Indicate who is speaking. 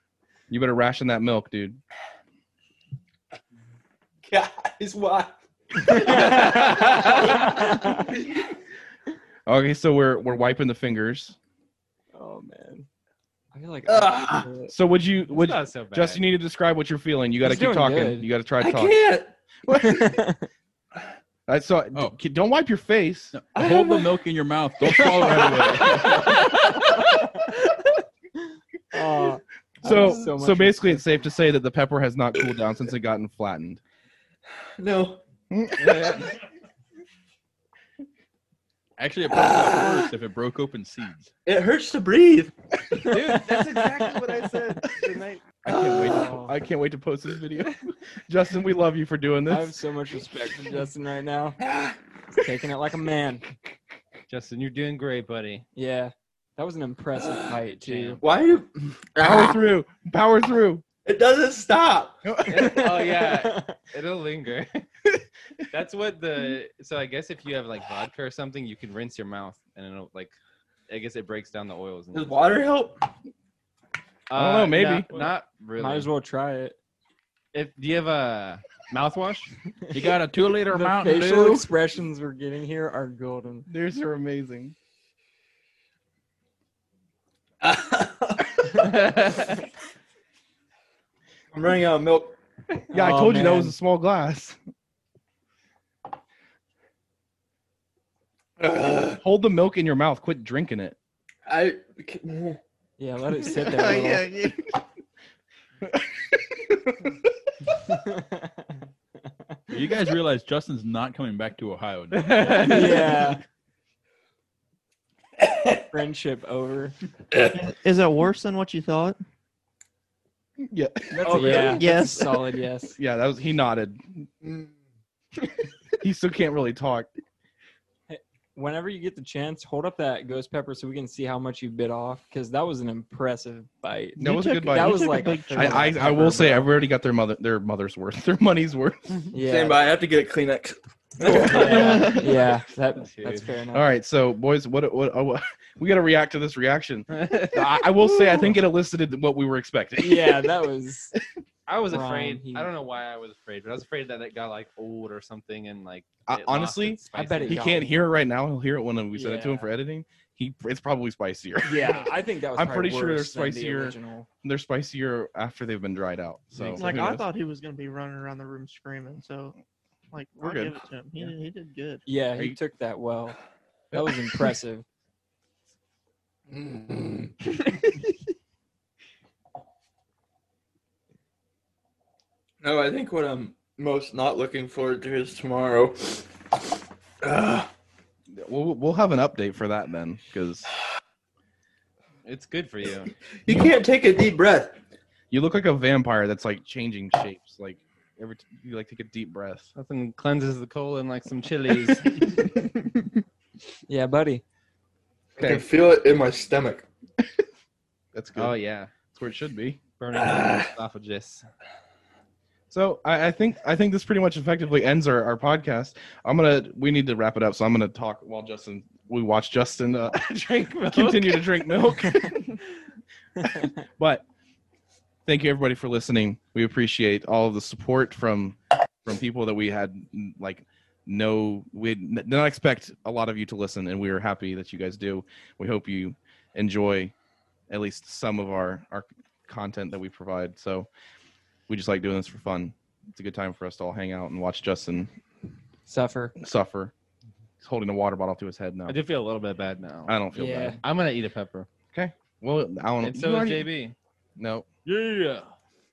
Speaker 1: You better ration that milk, dude.
Speaker 2: Guys, why?
Speaker 1: Okay, so we're we're wiping the fingers.
Speaker 3: Oh man. I feel like
Speaker 2: Ugh.
Speaker 1: So would you
Speaker 4: It's
Speaker 1: would
Speaker 4: not so bad.
Speaker 1: Justin? You need to describe what you're feeling. You got to
Speaker 3: He's
Speaker 1: keep
Speaker 3: doing
Speaker 1: talking.
Speaker 3: good.
Speaker 1: You got to try to
Speaker 2: I
Speaker 1: talk.
Speaker 2: can't.
Speaker 1: I saw. So,
Speaker 5: Oh.
Speaker 1: d- Don't wipe your face.
Speaker 5: No, hold the milk in your mouth. Don't swallow it right away.
Speaker 3: oh, I
Speaker 1: So
Speaker 3: have
Speaker 1: so,
Speaker 3: much
Speaker 1: basically, it's safe to say that the pepper has not cooled down since it gotten flattened.
Speaker 2: No.
Speaker 5: Actually, it probably got worse if it broke open seeds.
Speaker 2: It hurts to breathe.
Speaker 4: Dude, that's exactly what I said the night.
Speaker 1: I can't wait. To,
Speaker 3: Oh.
Speaker 1: I can't wait to post this video. Justin, we love you for doing
Speaker 3: I have
Speaker 1: this.
Speaker 3: so much respect for Justin right now.
Speaker 2: Ah,
Speaker 3: He's taking it like a man.
Speaker 4: Justin, you're doing great, buddy.
Speaker 3: Yeah. That was an impressive fight too.
Speaker 2: Why do you?
Speaker 1: Power
Speaker 2: Ah,
Speaker 1: through. Power through.
Speaker 2: it doesn't stop.
Speaker 4: oh yeah, it'll linger. That's what the so I guess if you have like vodka or something, you can rinse your mouth and it'll like I guess it breaks down the oils. And
Speaker 2: Does water help?
Speaker 1: I don't know, maybe.
Speaker 4: not- Uh, not really.
Speaker 3: Might as well try it.
Speaker 4: If do you have a mouthwash?
Speaker 5: You got a two liter
Speaker 3: The
Speaker 5: Mountain
Speaker 3: facial
Speaker 5: Dew.
Speaker 3: expressions we're getting here are golden.
Speaker 1: Theirs are amazing.
Speaker 4: I
Speaker 2: I'm running out of milk.
Speaker 1: Yeah, I
Speaker 3: Oh,
Speaker 1: told you that was
Speaker 3: man.
Speaker 1: a small glass.
Speaker 2: Ugh.
Speaker 1: Hold the milk in your mouth. Quit drinking it.
Speaker 2: I
Speaker 3: Yeah, let it sit there. a
Speaker 6: yeah, yeah.
Speaker 3: little.
Speaker 5: You guys realize Justin's not coming back to Ohio. Now.
Speaker 3: yeah. Friendship over.
Speaker 6: Is it worse than what you thought?
Speaker 1: Yeah,
Speaker 3: That's
Speaker 2: Oh,
Speaker 3: a
Speaker 2: really?
Speaker 3: yeah. that's a
Speaker 6: Yes.
Speaker 3: solid yes.
Speaker 1: yeah. That was he nodded. He still can't really talk.
Speaker 3: Whenever you get the chance, hold up that ghost pepper so we can see how much you bit off because that was an impressive bite.
Speaker 1: That
Speaker 6: You
Speaker 1: was a
Speaker 6: took-
Speaker 1: good bite.
Speaker 3: That
Speaker 6: you
Speaker 3: was
Speaker 6: took a
Speaker 3: like
Speaker 6: big
Speaker 1: I,
Speaker 6: chunk.
Speaker 1: I, I will say I've already got their mother their mother's worth their money's worth.
Speaker 3: Yeah.
Speaker 2: stand by. I have to get a Kleenex.
Speaker 3: Yeah, yeah, that, that's
Speaker 4: huge.
Speaker 3: fair enough.
Speaker 1: All right, so boys, what what, uh, what we got to react to this reaction? I, I will say I think it elicited what we were expecting.
Speaker 3: Yeah, that was.
Speaker 4: was
Speaker 3: Wrong,
Speaker 4: afraid.
Speaker 3: he-
Speaker 4: I don't know why I was afraid, but I was afraid that it got like old or something, and like
Speaker 1: I-
Speaker 4: it lost
Speaker 1: Uh, honestly,
Speaker 4: its
Speaker 3: I bet it
Speaker 1: he
Speaker 4: spiciness.
Speaker 3: got-
Speaker 1: can't hear it right now. He'll hear it when we send it to him
Speaker 3: Yeah.
Speaker 1: for editing. He it's probably spicier.
Speaker 3: Yeah, I think that was.
Speaker 1: I'm
Speaker 3: probably
Speaker 1: pretty sure they're
Speaker 3: worse than the
Speaker 1: spicier.
Speaker 3: original.
Speaker 1: They're spicier after they've been dried out. So
Speaker 6: like
Speaker 1: who
Speaker 6: I
Speaker 1: knows?
Speaker 6: thought he was gonna be running around the room screaming. So, like,
Speaker 1: We're
Speaker 6: I'll
Speaker 1: good.
Speaker 6: give it to him. He,
Speaker 1: Yeah.
Speaker 6: did, he did good.
Speaker 3: Yeah,
Speaker 1: Are
Speaker 3: he
Speaker 1: you-
Speaker 3: took that well. That was impressive.
Speaker 2: no, I think what I'm most not looking forward to is tomorrow. Ugh.
Speaker 1: we'll we'll have an update for that then because
Speaker 4: It's good for you.
Speaker 2: you can't take a deep breath.
Speaker 1: you look like a vampire that's like changing shapes. Like every t- you like take a deep breath.
Speaker 4: Nothing cleanses the colon like some chilies.
Speaker 3: Yeah, buddy.
Speaker 2: I can
Speaker 1: Okay,
Speaker 2: feel it in my stomach.
Speaker 1: that's good.
Speaker 4: oh yeah,
Speaker 1: That's where it should be.
Speaker 4: burning
Speaker 2: Ah.
Speaker 4: the esophagus.
Speaker 1: So I, I think I think this pretty much effectively ends our, our podcast. I'm gonna we need to wrap it up, so I'm gonna talk while Justin we watch Justin uh, drink continue to drink milk. but thank you everybody for listening. We appreciate all of the support from from people that we had mm, like no we did not expect a lot of you to listen, and we are happy that you guys do. We hope you enjoy at least some of our our content that we provide. So we just like doing this for fun. It's a good time for us to all hang out and watch Justin
Speaker 3: Suffer.
Speaker 1: suffer. He's holding a water bottle to his head now.
Speaker 4: I do feel a little bit bad now.
Speaker 1: I don't feel
Speaker 3: Yeah.
Speaker 1: bad.
Speaker 4: I'm gonna eat a pepper.
Speaker 1: Well, I don't.
Speaker 4: And
Speaker 1: you
Speaker 4: so is
Speaker 1: already-
Speaker 4: JB.
Speaker 1: No,
Speaker 5: Yeah.
Speaker 2: I'm